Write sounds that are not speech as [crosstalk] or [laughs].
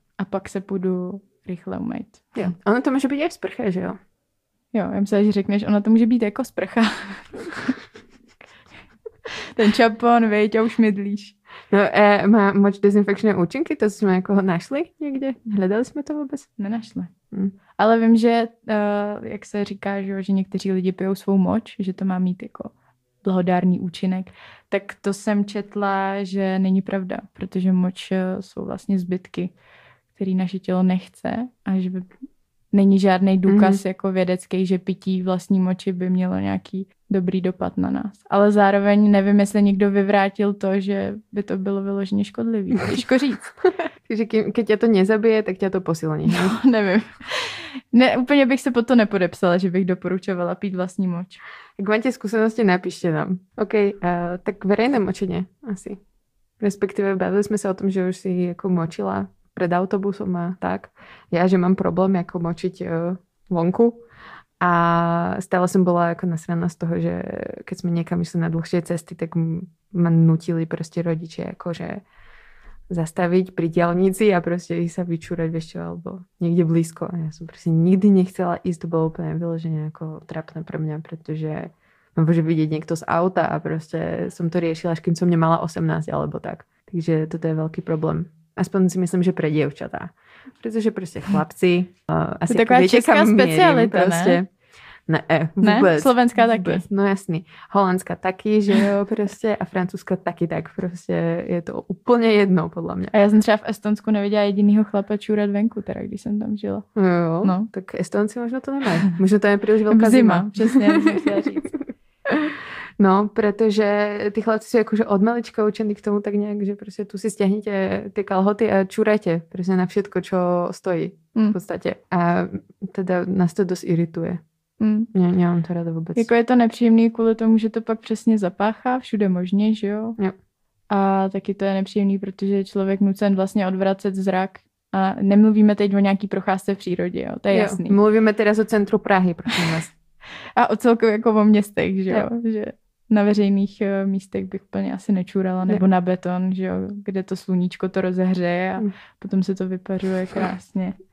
A pak se půjdu rychle umýt. Jo. Ono to môže byť aj v sprche, že jo? Jo, já myslím, že řekneš, ona to může být jako sprcha. [laughs] Ten čapon, viď, a už mydlíš. No, e, má moč dezinfekčné účinky? To jsme jako našli někde? Hledali jsme to vůbec? Nenašli. Hm. Ale vím, že, uh, jak se říká, že, jo, že někteří lidi pijou svou moč, že to má mít jako blahodárný účinek, tak to jsem četla, že není pravda, protože moč jsou vlastně zbytky, který naše tělo nechce a že by není žádný důkaz Mhm. jako vědecký, že pití vlastní moči by mělo nějaký dobrý dopad na nás. Ale zároveň nevím, jestli někdo vyvrátil to, že by to bylo vyloženě škodlivý. [laughs] Těžko říct. Takže keď ťa to nezabije, tak ťa to posilní. hej? [laughs] Nevím. Ne, úplně bych se pod to nepodepsala, že bych doporučovala pít vlastní moč. Ak máte skúsenosti, napíšte nám. OK, uh, tak verejné močenie asi. Respektíve bavili sme sa o tom, že už si jako močila pred autobusom a tak. Ja, že mám problém jako močiť uh, vonku. A stále som bola jako nasraná z toho, že keď sme niekam išli na dlhšie cesty, tak ma nutili proste rodičia akože zastaviť pri diálnici a proste ísť sa vyčúrať, čo, alebo niekde blízko. A ja som proste nikdy nechcela ísť, to bolo úplne vyloženie ako trapné pre mňa, pretože ma môže vidieť niekto z auta a proste som to riešila, až kým som nemala 18 alebo tak. Takže toto je veľký problém. Aspoň si myslím, že pre dievčatá. Pretože proste chlapci, uh, asi taková ako viete, česká kam specialita, ne? proste. Ne, eh, Ne? vůbec. Slovenská taky. Vůbec, No jasný. Holandská taky, že jo, [laughs] prostě. A francouzská taky tak. Prostě je to úplně jedno, podle mě. A já jsem třeba v Estonsku neviděla jedinýho chlapa čůrat venku, teda když jsem tam žila. Jo, jo. No. Tak Estonci možno to nemají. Možno to je příliš velká Zima, zima. přesně, říct. No, protože ty chlapci jsou jakože od malička učení k tomu tak nějak, že prostě tu si stiahnite ty kalhoty a čurajte prostě na všetko, čo stojí v Mm. podstatě. A teda nás to dost irituje. Mm. Ne, nemám to ráda vůbec. Jako je to nepříjemný kvůli tomu, že to pak přesně zapáchá všude možně, že jo? Jo. A taky to je nepříjemný, protože je člověk nucen vlastně odvracet zrak a nemluvíme teď o nějaký procházce v přírodě, jo? To je Jo, jasný. Mluvíme teraz o centru Prahy, prosím vás. [laughs] A o celkově jako o městech, že jo? Jo. Že na veřejných eh, místech bych úplně asi nečurala, nebo Ne. na beton, že jo? Kde to sluníčko to rozehřeje a Mm. potom se to vypařuje [laughs] krásně.